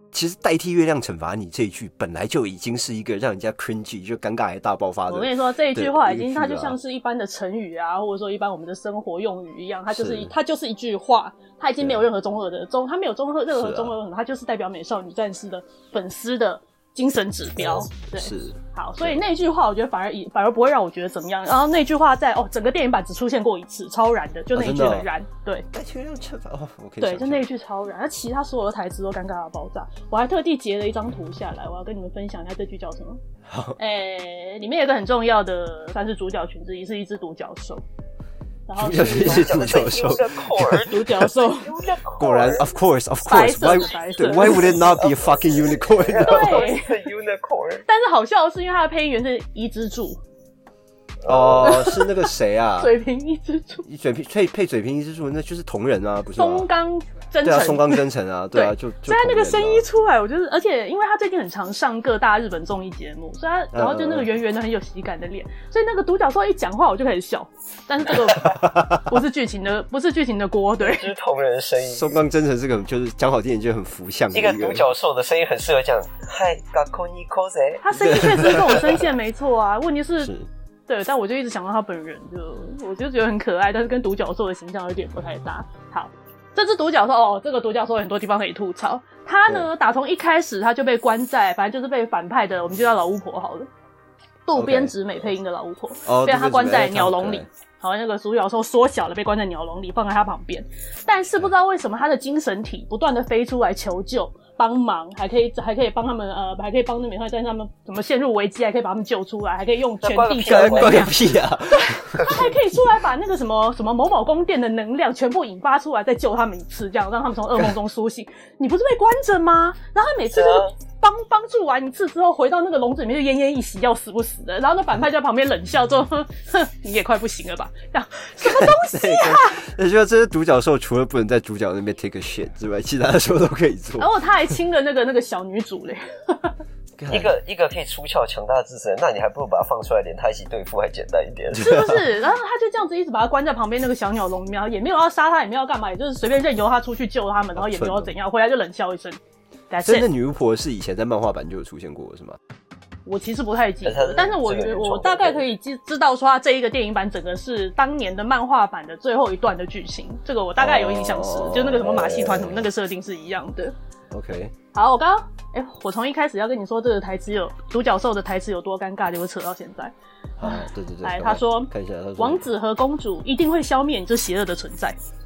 其实代替月亮惩罚你这一句，本来就已经是一个让人家 cringy 就尴尬癌大爆发的。我跟你说，这一句话对已一经句它就啊像是一般的成语啊，或者说一般我们的生活用语一样，它就是一是它就是一句话，它已经没有对任何中二的中，它没有中二任何是啊中二，它就是代表美少女战士的粉丝的精神指标。对，是好，所以那句话我觉得反而以反而不会让我觉得怎么样。然后那句话在哦整个电影版只出现过一次，超燃的，就那一啊真句的哦很燃，对。代替月亮惩罚哦，我可以对，想就象那一句超燃，那其他所有的台词都尴尬到爆炸。我还特地截了一张图下来，我要跟你们分享一下这句叫什么。 好诶、里面有一个很重要的，算是主角群之一，是一只独角兽。然后就是一只独角兽。独角兽， 果然，of course，of 白 course，色 why 白色对 why would it not be a fucking unicorn？ 对 unicorn， 但是好笑的是，因为它的配音员是一只柱，哦，是那个谁 啊？水平一只柱，嘴皮配配嘴平一之处，那就是同人啊，不是吗松？冈真对啊，松诚。冈真诚 啊，对啊，就就所以他那个同声人啊音一出来，我就是，而且因为他最近很常上各大日本综艺节目，所以他嗯然后就那个圆圆的很有喜感的脸，所以那个独角兽一讲话我就开始笑。但是这个不是剧情的，不是剧情的锅，对， 就是同人声音。松冈真诚这个就是讲好听点就很福相的一个独角兽的声音很适合讲嗨，嘎扣尼扣谁？他声音确实是这种声线没错啊。问题是，是对，但我就一直想到他本人，就我就觉得很可爱，但是跟独角兽的形象有点不太搭。好，这只独角兽哦，这个独角兽有很多地方可以吐槽。它呢，打从一开始它就被关在，反正就是被反派的，我们就叫老巫婆好了，渡 OK 边直美配音的老巫婆。哦，被他对对关对在哎鸟他笼对里好，那个独角兽缩小了，被关在鸟笼里，放在他旁边。但是不知道为什么，他的精神体不断的飞出来求救、帮忙，还可以还可以帮他们，呃，还可以帮那美少女战士他们怎么陷入危机，还可以把他们救出来，还可以用全那关个地屁球的干能关个量，屁啊！他还可以出来把那个什么什么某某宫殿的能量全部引发出来，再救他们一次，这样让他们从噩梦中苏醒。你不是被关 着吗？然后他每次就对啊是帮帮助完一次之后，回到那个笼子里面就奄奄一息，要死不死的。然后那反派就在旁边冷笑，之后 哼，哼你也快不行了吧？这样什么东西？对，那就这些独角兽除了不能在主角那边 take a shit 之外，其他的时候都可以做然。后他还亲了那个那个小女 主嘞，干一个一个可以出鞘强大的智神，那你还不如把它放出来，连他一起对付还简单一 点。是不是？然后他就这样子一直把他关在旁边那个小鸟笼里面，然后也没有要杀他，也没有要干嘛，也就是随便任由他出去救他们，然后也没有要怎样，回来就冷笑一声。That's 真 it 的。女巫婆是以前在漫画版就有出现过，是吗？我其实不太记但得是，但是我这个原创我的大概可以记知道说，它这一个电影版整个是当年的漫画版的最后一段的剧情，这个我大概有印象是，哦就那个什么马戏团什么那个设定是一样的。 OK，好，我刚刚哎，我从一开始要跟你说这个台词有独角兽的台词有多尴尬，结果扯到现在。好，对对对。赶来快他说看一下，他说王子和公主一定会消灭你这邪恶的存在。